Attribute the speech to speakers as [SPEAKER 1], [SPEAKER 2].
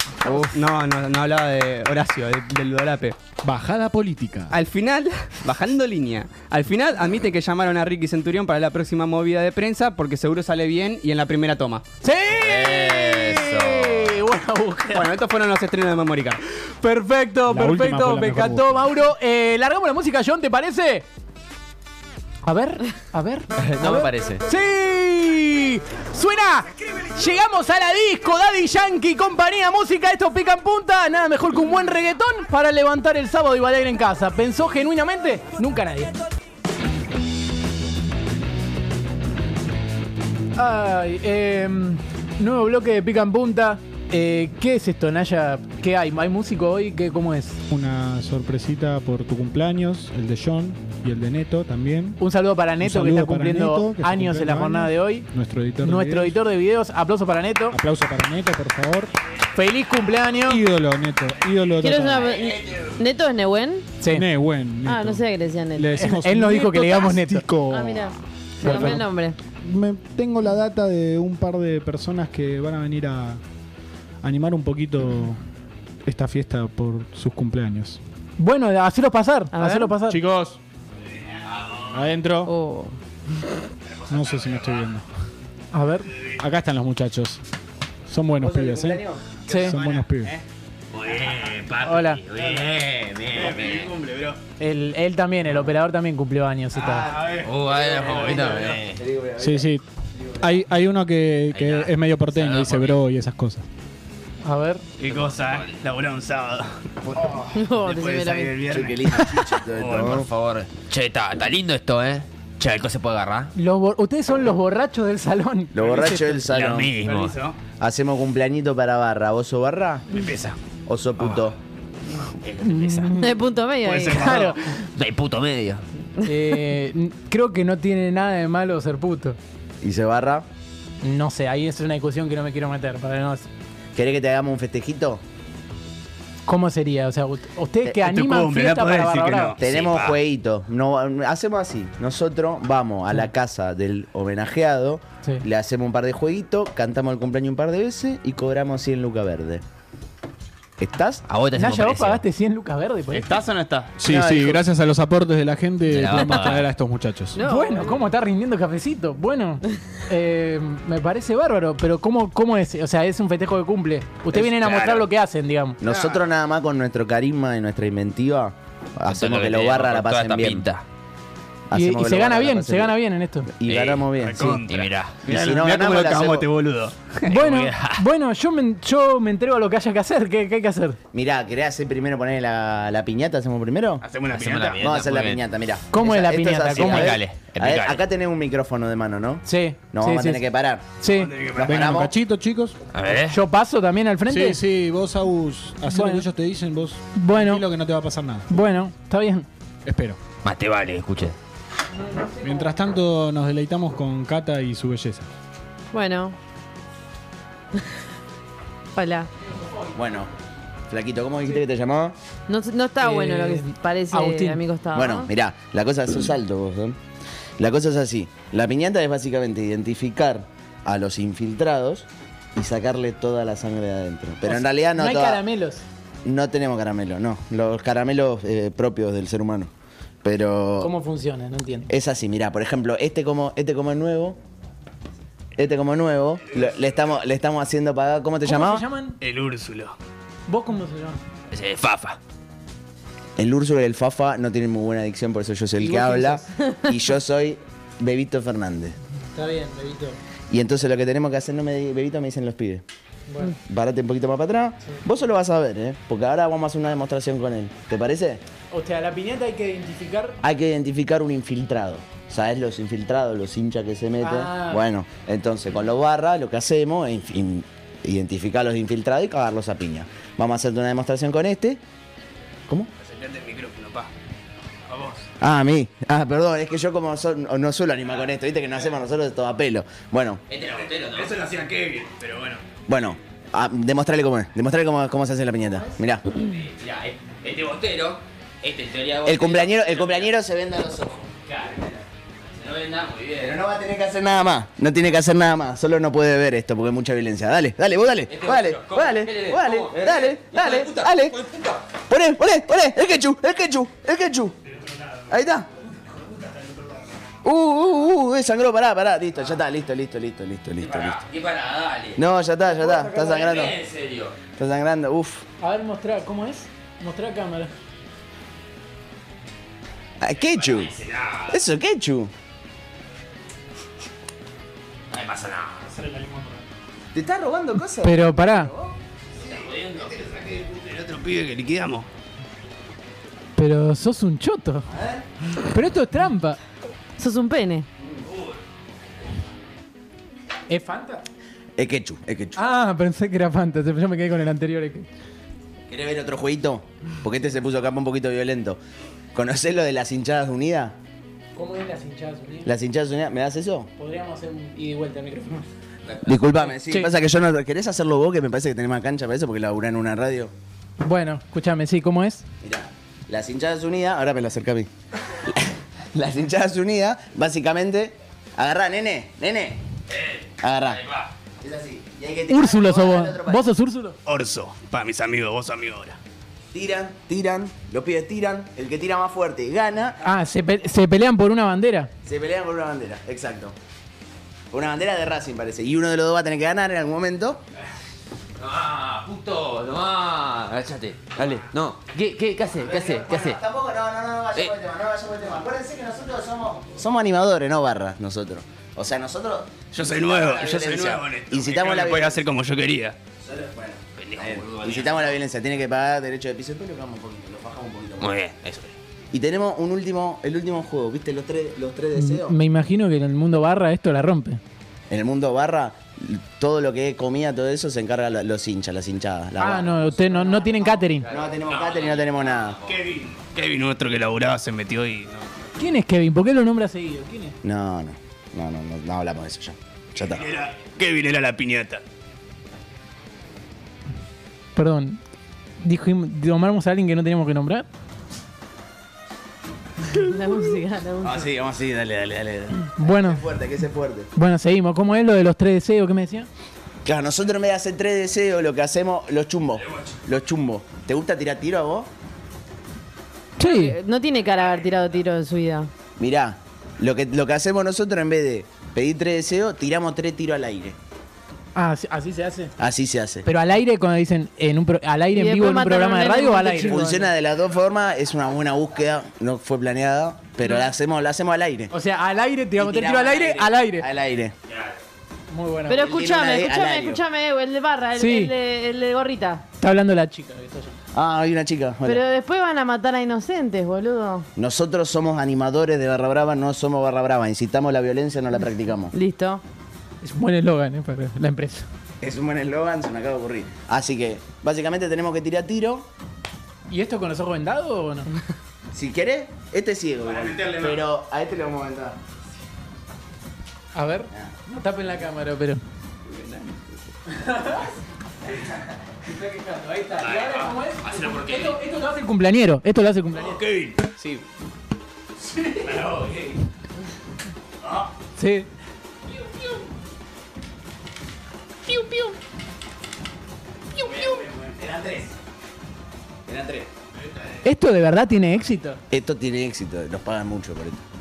[SPEAKER 1] Uf, no, no, no hablaba de Horacio, de- del Dolape.
[SPEAKER 2] Bajada política.
[SPEAKER 1] Al final, bajando línea, al final admite que llamaron a Ricky Centurión para la próxima movida de prensa porque seguro sale bien y en la primera toma.
[SPEAKER 3] ¡Sí!
[SPEAKER 4] Eso.
[SPEAKER 3] Buena búsqueda.
[SPEAKER 1] Bueno, estos fueron los estrenos de Memory Card.
[SPEAKER 3] Perfecto,
[SPEAKER 1] La última fue
[SPEAKER 3] perfecto.
[SPEAKER 1] la
[SPEAKER 3] Me
[SPEAKER 1] mejor
[SPEAKER 3] encantó,
[SPEAKER 1] búsqueda.
[SPEAKER 3] Mauro. Eh, largamos la música, John, ¿te parece? A ver, a ver.
[SPEAKER 5] Este-
[SPEAKER 4] No me parece.
[SPEAKER 3] ¡Sí! ¡Suena! Llegamos a la disco, Daddy Yankee, compañía, música, esto pica en punta. Nada mejor que un buen reggaetón para levantar el sábado y bailar en casa. ¿Pensó genuinamente? Nunca nadie. Ay, em, nuevo bloque de Pica en Punta. Eh, ¿Qué es esto, Naya? ¿Qué hay? ¿Hay músico hoy? ¿Qué, ¿Cómo es?
[SPEAKER 6] Una sorpresita por tu cumpleaños, el de John y el de Neto también.
[SPEAKER 3] Un saludo para Neto,
[SPEAKER 6] saludo
[SPEAKER 3] que está
[SPEAKER 6] para
[SPEAKER 3] cumpliendo
[SPEAKER 6] Neto, que está
[SPEAKER 3] años en la
[SPEAKER 6] cumpliendo
[SPEAKER 3] jornada de
[SPEAKER 6] años.
[SPEAKER 3] hoy.
[SPEAKER 6] Nuestro editor. de
[SPEAKER 3] Nuestro
[SPEAKER 6] videos.
[SPEAKER 3] editor de videos, aplauso para Neto.
[SPEAKER 6] Aplauso para Neto, por favor.
[SPEAKER 3] Feliz cumpleaños.
[SPEAKER 6] Ídolo, Neto. Ídolo.
[SPEAKER 7] ¿Quieres
[SPEAKER 6] total.
[SPEAKER 7] una... ¿Neto es Nehuen?
[SPEAKER 3] Sí.
[SPEAKER 6] Ne, buen, Neto.
[SPEAKER 7] Ah, no sé qué le decían Neto.
[SPEAKER 6] Le decimos
[SPEAKER 3] Él nos dijo que le digamos Neto.
[SPEAKER 6] Netotástico.
[SPEAKER 7] Ah, mira. Se
[SPEAKER 6] Perfecto.
[SPEAKER 7] cambió el nombre.
[SPEAKER 6] Me- tengo la data de un par de personas que van a venir a animar un poquito esta fiesta por sus cumpleaños.
[SPEAKER 3] Bueno, haceros pasar. Haceros pasar.
[SPEAKER 6] Chicos. Adentro. No sé si me estoy viendo.
[SPEAKER 3] Oh. A ver.
[SPEAKER 6] Acá están los muchachos. Son buenos
[SPEAKER 3] ¿Vos sos
[SPEAKER 6] pibes,
[SPEAKER 3] de
[SPEAKER 6] ¿eh?
[SPEAKER 3] Sí.
[SPEAKER 6] Son buenos pibes.
[SPEAKER 4] ¿eh?
[SPEAKER 3] Hola.
[SPEAKER 4] Bien, bien, bien.
[SPEAKER 3] cumple, bro. Él, él también, el operador también cumplió años. esta vez.
[SPEAKER 4] Uh, ahí la
[SPEAKER 5] Oh,
[SPEAKER 4] favorita,
[SPEAKER 5] eh.
[SPEAKER 4] bien.
[SPEAKER 6] Sí, sí. Hay, hay uno que, que es medio porteño, dice bro y esas cosas.
[SPEAKER 3] A ver.
[SPEAKER 8] Qué cosa, eh. Laburé un sábado. Después de
[SPEAKER 7] decime la
[SPEAKER 8] salir el
[SPEAKER 7] misma.
[SPEAKER 8] viernes.
[SPEAKER 7] Che, qué
[SPEAKER 4] Uy, por favor. Che, está, está lindo esto, eh. Che, algo se puede agarrar.
[SPEAKER 3] Los bor- ustedes son los borrachos del salón.
[SPEAKER 5] Los borrachos del
[SPEAKER 4] Lo
[SPEAKER 5] salón.
[SPEAKER 4] mismo.
[SPEAKER 5] Hacemos cumpleañito para barra. ¿Vos sos barra?
[SPEAKER 8] Empieza.
[SPEAKER 5] ¿O sos puto?
[SPEAKER 7] No hay punto medio ahí.
[SPEAKER 3] Claro.
[SPEAKER 4] No hay puto medio.
[SPEAKER 3] Eh, n- creo que no tiene nada de malo ser puto.
[SPEAKER 5] ¿Y se barra?
[SPEAKER 3] No sé, ahí es una discusión que no me quiero meter. Para no...
[SPEAKER 5] ¿Querés que te hagamos un festejito?
[SPEAKER 3] ¿Cómo sería? O sea, u- ustedes que
[SPEAKER 5] Es tu
[SPEAKER 3] animan
[SPEAKER 5] Eh, cumple,
[SPEAKER 3] fiesta
[SPEAKER 5] no podés
[SPEAKER 3] para
[SPEAKER 5] decir que
[SPEAKER 3] Barra
[SPEAKER 5] no.
[SPEAKER 3] Brava.
[SPEAKER 5] Tenemos
[SPEAKER 3] Sí, pa.
[SPEAKER 5] jueguito. No, hacemos así. Nosotros vamos a la casa del homenajeado, le hacemos un par de jueguitos, cantamos el cumpleaños un par de veces y cobramos 100 lucas verde. ¿Estás?
[SPEAKER 4] A vos
[SPEAKER 3] Naya, vos pagaste 100 lucas verde por esto?
[SPEAKER 1] ¿Estás o no estás?
[SPEAKER 6] Sí,
[SPEAKER 5] No,
[SPEAKER 6] sí,
[SPEAKER 5] dijo-
[SPEAKER 6] gracias a los aportes de la gente
[SPEAKER 3] la
[SPEAKER 6] podemos
[SPEAKER 3] vamos a-
[SPEAKER 6] traer a estos muchachos.
[SPEAKER 3] bueno, ¿cómo está rindiendo cafecito? Bueno, eh, me parece bárbaro, pero ¿cómo, ¿cómo es? O sea, es un festejo de cumple. Ustedes
[SPEAKER 5] Es-
[SPEAKER 3] vienen a mostrar
[SPEAKER 5] claro.
[SPEAKER 3] lo que hacen, digamos.
[SPEAKER 5] Nosotros nada más con nuestro carisma y nuestra inventiva hacemos que los
[SPEAKER 4] tenemos
[SPEAKER 5] barra la
[SPEAKER 4] con toda
[SPEAKER 5] pasen
[SPEAKER 4] esta
[SPEAKER 5] bien.
[SPEAKER 4] pinta.
[SPEAKER 3] Y,
[SPEAKER 5] Hacemos
[SPEAKER 3] y
[SPEAKER 5] que
[SPEAKER 3] se
[SPEAKER 5] los
[SPEAKER 3] gana
[SPEAKER 5] barra la
[SPEAKER 3] bien,
[SPEAKER 5] pasen
[SPEAKER 3] se gana bien en esto.
[SPEAKER 5] Y ganamos bien, sí.
[SPEAKER 4] Y mirá.
[SPEAKER 5] Y si no
[SPEAKER 8] Mirá cómo
[SPEAKER 5] ganamos,
[SPEAKER 8] lo
[SPEAKER 5] la
[SPEAKER 8] cagamos
[SPEAKER 5] hacemos-
[SPEAKER 8] este boludo.
[SPEAKER 3] Bueno, bueno, yo me, yo me entrego a lo que haya que hacer. ¿Qué, qué hay que hacer?
[SPEAKER 5] Mirá, ¿querés hacer primero poner la, la piñata? ¿Hacemos primero? ¿Hacemos
[SPEAKER 8] una Hacemos piñata. la piñata,
[SPEAKER 5] Vamos a hacer
[SPEAKER 8] muy
[SPEAKER 5] la
[SPEAKER 8] bien.
[SPEAKER 5] piñata, mirá.
[SPEAKER 3] ¿Cómo es la
[SPEAKER 5] esto
[SPEAKER 3] piñata?
[SPEAKER 5] así,
[SPEAKER 3] ¿Cómo
[SPEAKER 5] a
[SPEAKER 3] es?
[SPEAKER 5] ver,
[SPEAKER 3] Explicale,
[SPEAKER 5] a ver,
[SPEAKER 3] explicale.
[SPEAKER 5] acá tenés un micrófono de mano, ¿no?
[SPEAKER 3] Sí.
[SPEAKER 5] Nos
[SPEAKER 3] sí,
[SPEAKER 5] vamos a
[SPEAKER 3] sí,
[SPEAKER 5] tener
[SPEAKER 3] sí.
[SPEAKER 5] que parar.
[SPEAKER 3] Sí.
[SPEAKER 5] Nos
[SPEAKER 6] Vengan un
[SPEAKER 5] paramos.
[SPEAKER 6] cachito, chicos.
[SPEAKER 4] A ver. eh.
[SPEAKER 3] ¿Yo paso también al frente?
[SPEAKER 6] Sí, sí, vos, Agus, hacé
[SPEAKER 3] Bueno.
[SPEAKER 6] lo que ellos te dicen, vos.
[SPEAKER 3] Bueno.
[SPEAKER 6] Tranquilo que no te va a pasar nada.
[SPEAKER 3] Bueno, está bien.
[SPEAKER 6] Espero.
[SPEAKER 4] Más te vale, escuche.
[SPEAKER 6] Mientras tanto, nos deleitamos con Cata y su belleza.
[SPEAKER 7] Bueno. Hola.
[SPEAKER 5] Bueno, Flaquito, ¿cómo dijiste que te llamaba?
[SPEAKER 7] No, no está
[SPEAKER 5] Eh,
[SPEAKER 7] bueno lo que parece
[SPEAKER 5] Agustín.
[SPEAKER 7] a mi costado.
[SPEAKER 5] Bueno,
[SPEAKER 7] ¿no?
[SPEAKER 5] mirá, la cosa es un salto vos, ¿eh? La cosa es así. La piñata es básicamente identificar a los infiltrados y sacarle toda la sangre de adentro. Pero en realidad no,
[SPEAKER 3] No hay
[SPEAKER 5] toda-
[SPEAKER 3] caramelos.
[SPEAKER 5] no tenemos caramelo, no. Los caramelos eh, propios del ser humano. Pero
[SPEAKER 3] ¿Cómo funciona? No entiendo.
[SPEAKER 5] es así, mirá, por ejemplo, este como, este como es nuevo. Este como es nuevo, lo- le, estamos, le estamos haciendo pagar. ¿Cómo te
[SPEAKER 3] ¿Cómo
[SPEAKER 5] llamaba?
[SPEAKER 3] se llaman?
[SPEAKER 8] El Úrsulo.
[SPEAKER 3] ¿Vos cómo se llaman?
[SPEAKER 4] Ese es Fafa.
[SPEAKER 5] El Úrsula y el Fafa no tienen muy buena adicción, por eso yo soy
[SPEAKER 3] ¿Y
[SPEAKER 5] el que
[SPEAKER 3] vos quién
[SPEAKER 5] habla.
[SPEAKER 3] sos?
[SPEAKER 5] Y yo soy Bebito Fernández.
[SPEAKER 3] Está bien, bebito.
[SPEAKER 5] Y entonces lo que tenemos que hacer, no me di- Bebito, me dicen los pibes.
[SPEAKER 3] Bueno.
[SPEAKER 5] Parate un poquito más para atrás. Vos solo vas a ver, ¿eh? Porque ahora vamos a hacer una demostración con él. ¿Te parece?
[SPEAKER 3] O sea, la piñata hay que identificar.
[SPEAKER 5] Hay que identificar un infiltrado. ¿Sabes los infiltrados, los hinchas que se meten?
[SPEAKER 3] Ah.
[SPEAKER 5] Bueno, entonces con los barras lo que hacemos es inf- in- identificar a los infiltrados y cagarlos a piña. Vamos a hacerte una demostración con este. ¿Cómo?
[SPEAKER 8] Acercate el micrófono, pa. A vos.
[SPEAKER 5] Ah, a mí. Ah, perdón, es que yo como so- no suelo animar con esto, viste que no hacemos nosotros de todo a pelo. Bueno,
[SPEAKER 8] Eso lo hacía Kevin, pero bueno.
[SPEAKER 5] bueno, ah, demostrale cómo es, demostrale cómo, cómo se hace la piñata. Mirá.
[SPEAKER 4] Mirá, eh, este bostero, este en teoría
[SPEAKER 5] El cumpleañero, el cumpleañero se venda los ojos.
[SPEAKER 4] No venda, muy bien.
[SPEAKER 5] Pero no va a tener que hacer nada más, no tiene que hacer nada más, solo no puede ver esto porque hay mucha violencia. Dale, dale, vos dale,
[SPEAKER 9] este
[SPEAKER 5] vos dale, vos dale, vos dale, dale, dale, dale. Poné, poné, poné, Eh, el ketchup, el ketchup, el ketchup. Ahí está. Uh, uh, uh, eh, sangró, pará, pará, listo, ya está, listo, listo, listo, listo, listo, listo.
[SPEAKER 4] Y para, dale.
[SPEAKER 5] No, ya está, ya está, está sangrando,
[SPEAKER 4] En serio.
[SPEAKER 5] está sangrando, uff.
[SPEAKER 3] A ver, mostrá, ¿cómo es? Mostrá a cámara.
[SPEAKER 5] Ah, ketchup. Eso es ketchup.
[SPEAKER 4] No me pasa nada.
[SPEAKER 5] ¿Te estás robando cosas?
[SPEAKER 3] Pero pará,
[SPEAKER 8] El otro pibe que liquidamos.
[SPEAKER 3] pero sos un choto. Pero esto es trampa.
[SPEAKER 7] Sos un pene.
[SPEAKER 3] ¿Es Fanta?
[SPEAKER 5] Es quechu, es quechu.
[SPEAKER 3] Ah, pensé que era Fanta. Yo me quedé con el anterior. es que-
[SPEAKER 5] ¿Querés ver otro jueguito? Porque este se puso acá un poquito violento. ¿Conocés lo de las hinchadas unidas?
[SPEAKER 3] ¿Cómo es las hinchadas unidas?
[SPEAKER 5] ¿Las hinchadas unidas? ¿Me das eso?
[SPEAKER 3] Podríamos hacer un ida y vuelta al micrófono.
[SPEAKER 5] Disculpame, sí,
[SPEAKER 3] Sí.
[SPEAKER 5] pasa que yo no. ¿Querés hacerlo vos? Que me parece que tenés más cancha para eso porque laburás en una radio.
[SPEAKER 3] Bueno, escúchame, sí, ¿cómo es?
[SPEAKER 5] Las hinchadas unidas, ahora me lo acerca a mí. Las hinchadas unidas, básicamente, agarrá, nene, nene. Agarrá. Es así. Y hay que tirar
[SPEAKER 3] Úrsulo
[SPEAKER 5] la
[SPEAKER 3] sos
[SPEAKER 5] bola
[SPEAKER 3] vos.
[SPEAKER 5] al otro palo.
[SPEAKER 3] ¿Vos sos Úrsulo?
[SPEAKER 8] Orso, para mis amigos, vos amigo ahora.
[SPEAKER 5] Tiran, tiran, los pibes tiran, el que tira más fuerte gana,
[SPEAKER 3] Ah, se, pe- se pelean por una bandera.
[SPEAKER 5] se pelean por una bandera, exacto. Por Una bandera de Racing parece, y uno de los dos va a tener que ganar en algún momento.
[SPEAKER 4] Ah, puto, nomás. Agachate, dale, no. ¿Qué, qué, qué hace? ¿Qué hace? ¿Qué hace?
[SPEAKER 5] Tampoco, no, no, no, no vaya por el tema, no vaya por el tema. Acuérdense que nosotros somos... Somos animadores, no barras, nosotros. O sea, nosotros...
[SPEAKER 8] Yo soy nuevo,
[SPEAKER 5] La
[SPEAKER 8] yo soy
[SPEAKER 5] violencia.
[SPEAKER 8] nuevo en esto.
[SPEAKER 5] Incitamos
[SPEAKER 8] Creo
[SPEAKER 5] la Eh,
[SPEAKER 8] que podía hacer como yo quería.
[SPEAKER 5] Incitamos la violencia, tiene que pagar derecho de piso, después lo bajamos un poquito, lo bajamos un poquito. más.
[SPEAKER 8] Muy bien, eso.
[SPEAKER 5] Y tenemos un último, el último juego, ¿viste? Los tres, los tres deseos.
[SPEAKER 3] Mm, Me imagino que en el mundo barra esto la rompe.
[SPEAKER 5] En el mundo barra, todo lo que es comida, todo eso, se encarga la- los hinchas, las hinchadas. la
[SPEAKER 3] ah, no, ustedes no, no tienen catering.
[SPEAKER 5] barra. No tenemos catering, no tenemos nada.
[SPEAKER 8] Kevin. Kevin, nuestro que laburaba, se metió y.
[SPEAKER 3] ¿Quién es Kevin? ¿Por qué lo nombra seguido? ¿Quién es?
[SPEAKER 5] No, no, no, no, no, no hablamos de eso ya. Ya está.
[SPEAKER 8] Era- Kevin era la piñata.
[SPEAKER 3] Perdón. Dijo, nombramos a alguien que no teníamos que nombrar.
[SPEAKER 7] La música, la música.
[SPEAKER 8] Ah,
[SPEAKER 5] Vamos así, vamos así, dale, dale, dale.
[SPEAKER 3] Bueno,
[SPEAKER 5] Que fuerte, que se fuerte.
[SPEAKER 3] bueno, seguimos. ¿Cómo es lo de los tres deseos que me decía?
[SPEAKER 5] Claro, nosotros en vez de hacer tres deseos, lo que hacemos, los chumbos. Los chumbos. ¿Te gusta tirar tiro a vos?
[SPEAKER 3] Sí.
[SPEAKER 7] No tiene cara de haber tirado tiro en su vida.
[SPEAKER 5] Mirá, lo que, lo que hacemos nosotros en vez de pedir tres deseos, tiramos tres tiros al aire.
[SPEAKER 3] Ah, así, así se hace.
[SPEAKER 5] Así se hace.
[SPEAKER 3] Pero al aire, cuando dicen en un pro- al aire
[SPEAKER 5] Y
[SPEAKER 3] en vivo en
[SPEAKER 5] después
[SPEAKER 3] un
[SPEAKER 5] matan
[SPEAKER 3] programa
[SPEAKER 5] a
[SPEAKER 3] de
[SPEAKER 5] un nene
[SPEAKER 3] radio o
[SPEAKER 5] con
[SPEAKER 3] al
[SPEAKER 5] un
[SPEAKER 3] aire.
[SPEAKER 5] cuchillo. Funciona de las dos formas, es una buena búsqueda, no fue planeada, pero la hacemos, la hacemos al aire.
[SPEAKER 3] O sea, al aire, tiramos
[SPEAKER 5] Y
[SPEAKER 3] tres tiros
[SPEAKER 5] tiramos
[SPEAKER 3] al aire, al aire.
[SPEAKER 5] Al aire.
[SPEAKER 3] Muy bueno.
[SPEAKER 7] Pero
[SPEAKER 5] una
[SPEAKER 7] escúchame,
[SPEAKER 5] de
[SPEAKER 7] escúchame,
[SPEAKER 5] alario.
[SPEAKER 7] escúchame, eh, el de barra, el,
[SPEAKER 3] Sí.
[SPEAKER 7] el de, el de gorrita.
[SPEAKER 3] Está hablando la chica.
[SPEAKER 5] Ah, hay una chica. hola.
[SPEAKER 7] Pero después van a matar a inocentes, boludo.
[SPEAKER 5] Nosotros somos animadores de Barra Brava, no somos Barra Brava. Incitamos la violencia, no la practicamos.
[SPEAKER 7] Listo.
[SPEAKER 3] Es un buen eslogan, ¿eh? Para la empresa.
[SPEAKER 5] Es un buen eslogan, se me acaba de ocurrir. Así que, básicamente tenemos que tirar tiro.
[SPEAKER 3] ¿Y esto con los ojos vendados o no?
[SPEAKER 5] Si querés, este es ciego. igual. Pero a este le vamos a aventar.
[SPEAKER 3] A ver.
[SPEAKER 5] Ah.
[SPEAKER 3] No tapen la cámara, pero. Ahí está. ¿Y
[SPEAKER 8] Ah,
[SPEAKER 3] ahora cómo es? Esto, esto lo hace el cumpleañero. Esto lo hace el cumpleañero.
[SPEAKER 8] Kevin. Sí. Bravo, Kevin.
[SPEAKER 3] Sí.
[SPEAKER 10] Piu, piu. Piu, piu.
[SPEAKER 5] Eran tres. Eran tres.
[SPEAKER 3] ¿Esto de verdad tiene éxito?
[SPEAKER 5] Esto tiene éxito, nos pagan mucho por esto.